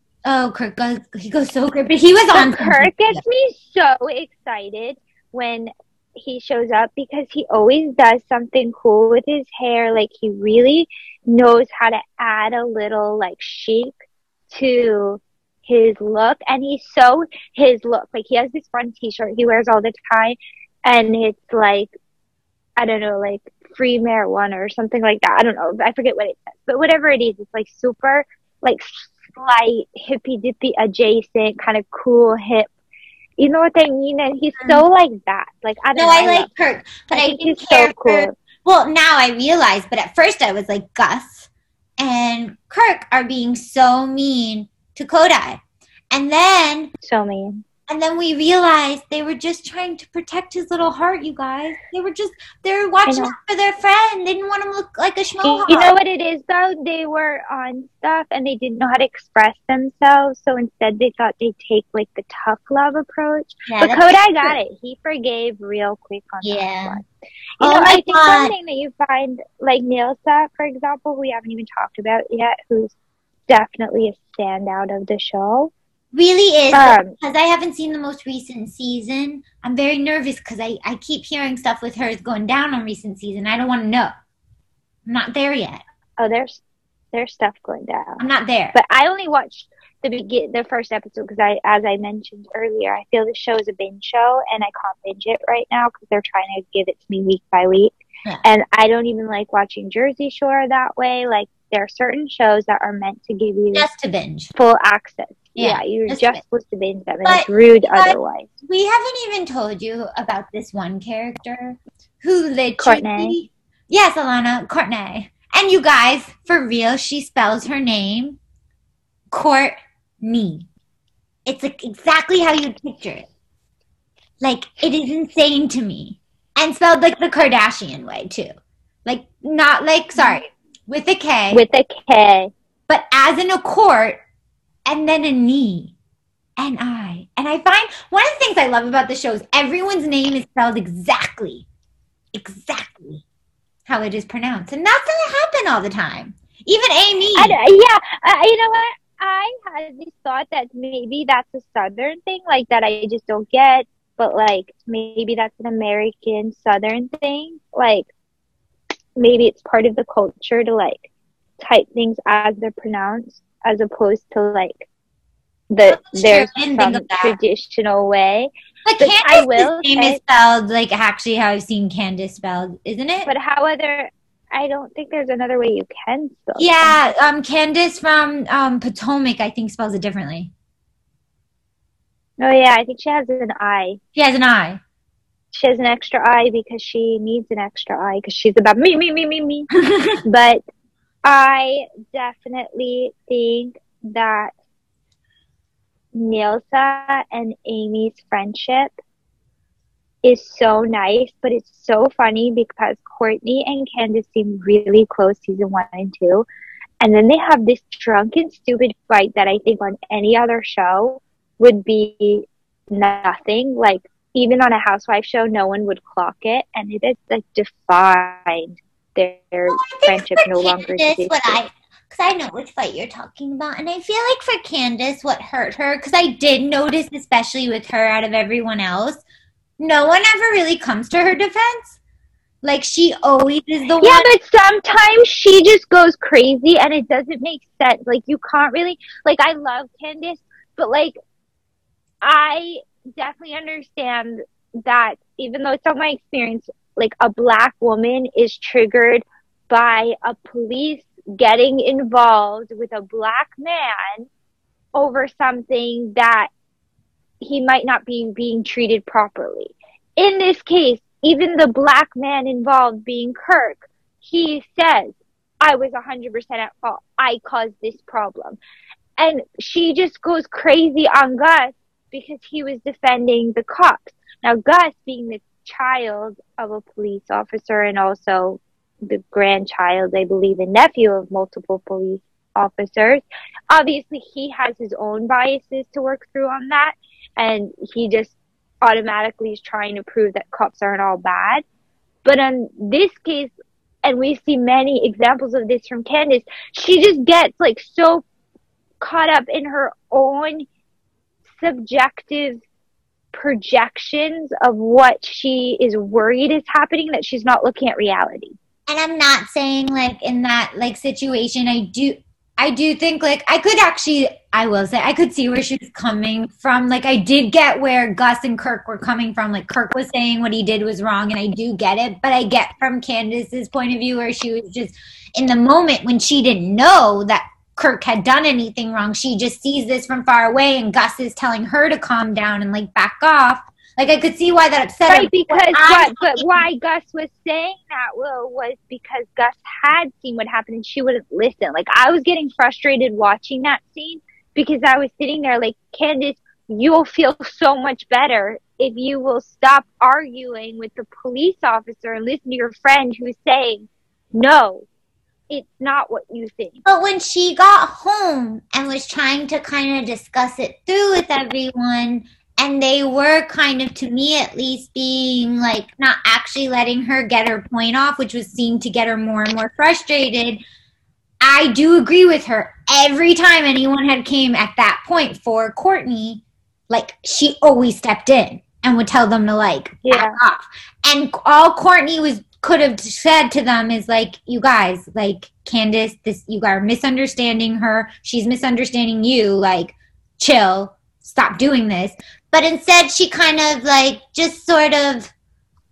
oh Kirk goes he goes so great, but he was on Kirk gets me so excited when he shows up because he always does something cool with his hair. Like he really knows how to add a little like chic to his look and he's so his look. Like he has this fun t-shirt he wears all the time and it's like I don't know, like free marijuana or something like that. I don't know. I forget what it says. But whatever it is, it's like super like slight hippy dippy adjacent, kind of cool hip. You know what I mean? And he's so mm-hmm. like that. Like I don't No, know. I love like Kirk, but I I, think didn't he's care so cool. for- Well, now I realize, but at first I was like Gus and Kirk are being so mean to Kodai, and then So mean. And then we realized they were just trying to protect his little heart, you guys. They were just, they were watching out for their friend. They didn't want him to look like a schmo. You know what it is though? They were on stuff and they didn't know how to express themselves, so instead they thought they'd take like the tough love approach. Yeah, but true. got it. He forgave real quick on Yeah. that one. You Oh know, my I think God. one thing that you find, like Nilsa, for example, we haven't even talked about yet, who's definitely a standout of the show. Really is. Um, because I haven't seen the most recent season. I'm very nervous because I, I keep hearing stuff with her is going down on recent season. I don't want to know. I'm not there yet. oh, there's there's stuff going down. I'm not there. But I only watched the begin the first episode because I, as I mentioned earlier, I feel the show is a binge show, and I can't binge it right now because they're trying to give it to me week by week. Yeah. And I don't even like watching Jersey Shore that way. Like there are certain shows that are meant to give you Just to binge. full access. Yeah, Yeah, you're just supposed to binge them, and But- it's rude otherwise. We haven't even told you about this one character who literally. Kortni. Yes, Ilana, Kortni. And you guys, for real, she spells her name Kortni. It's like exactly how you'd picture it. Like, it is insane to me. And spelled like the Kardashian way, too. Like, not like, sorry, with a K, With a K. but as in a court, and then a knee, and I. And I find one of the things I love about the show is everyone's name is spelled exactly, exactly how it is pronounced. And that's going to happen all the time. Even Amy. I, yeah, uh, you know what? I had this thought that maybe that's a southern thing, like that I just don't get, but like maybe that's an American southern thing. Like maybe it's part of the culture to like type things as they're pronounced, as opposed to like the Sure, there's I didn't think some of that. traditional way. But but I will name say- is spelled like actually how I've seen Candace spelled, isn't it? But how other? I don't think there's another way you can spell. it. yeah, um, Candace from um, Potomac, I think, spells it differently. Oh yeah, I think she has an I. She has an I. she has an extra eye because she needs an extra eye because she's about me, me, me, me, me. but I definitely think that Nilsa and Amy's friendship is so nice, but it's so funny because Kortni and Candace seem really close season one and two. And then they have this drunken, stupid fight that I think on any other show would be nothing. Like, even on a housewife show, no one would clock it. And it is like defined their think friendship no longer exists. what I because I know which fight you're talking about, and I feel like for Candace, what hurt her because I did notice, especially with her out of everyone else, no one ever really comes to her defense. Like she always is the Yeah, one. Yeah, but sometimes she just goes crazy and it doesn't make sense. Like you can't really like I love Candace, but like I definitely understand that even though it's not my experience, like a black woman is triggered by a police getting involved with a black man over something that he might not be being treated properly. In this case, even the black man involved being Kirk, he says, I was 100% at fault. I caused this problem. And she just goes crazy on Gus because he was defending the cops. Now, Gus, being the child of a police officer and also the grandchild, I believe, and nephew of multiple police officers, obviously he has his own biases to work through on that. And he just automatically is trying to prove that cops aren't all bad. But in this case, and we see many examples of this from Candace, she just gets like so caught up in her own subjective projections of what she is worried is happening that she's not looking at reality. and I'm not saying like in that like situation I do I do think like I could actually I will say I could see where she was coming from. Like I did get where Gus and Kirk were coming from. Like Kirk was saying what he did was wrong and I do get it, but I get from Candace's point of view where she was just in the moment when she didn't know that Kirk had done anything wrong. She just sees this from far away and Gus is telling her to calm down and like back off. Like I could see why that upset her. Right, because But what, but why Gus was saying that, Will, was because Gus had seen what happened and she wouldn't listen. Like, I was getting frustrated watching that scene because I was sitting there like, Candace, you'll feel so much better if you will stop arguing with the police officer and listen to your friend who's saying, no, it's not what you think. But when she got home and was trying to kind of discuss it through with everyone, and they were kind of, to me at least, being like not actually letting her get her point off, which was seemed to get her more and more frustrated. I do agree with her. Every time anyone had came at that point for Kortni, like she always stepped in and would tell them to like Yeah. back off. And all Kortni was could have said to them is like, you guys, like Candace, this you are misunderstanding her. She's misunderstanding you. Like, chill, stop doing this. But instead, she kind of like just sort of.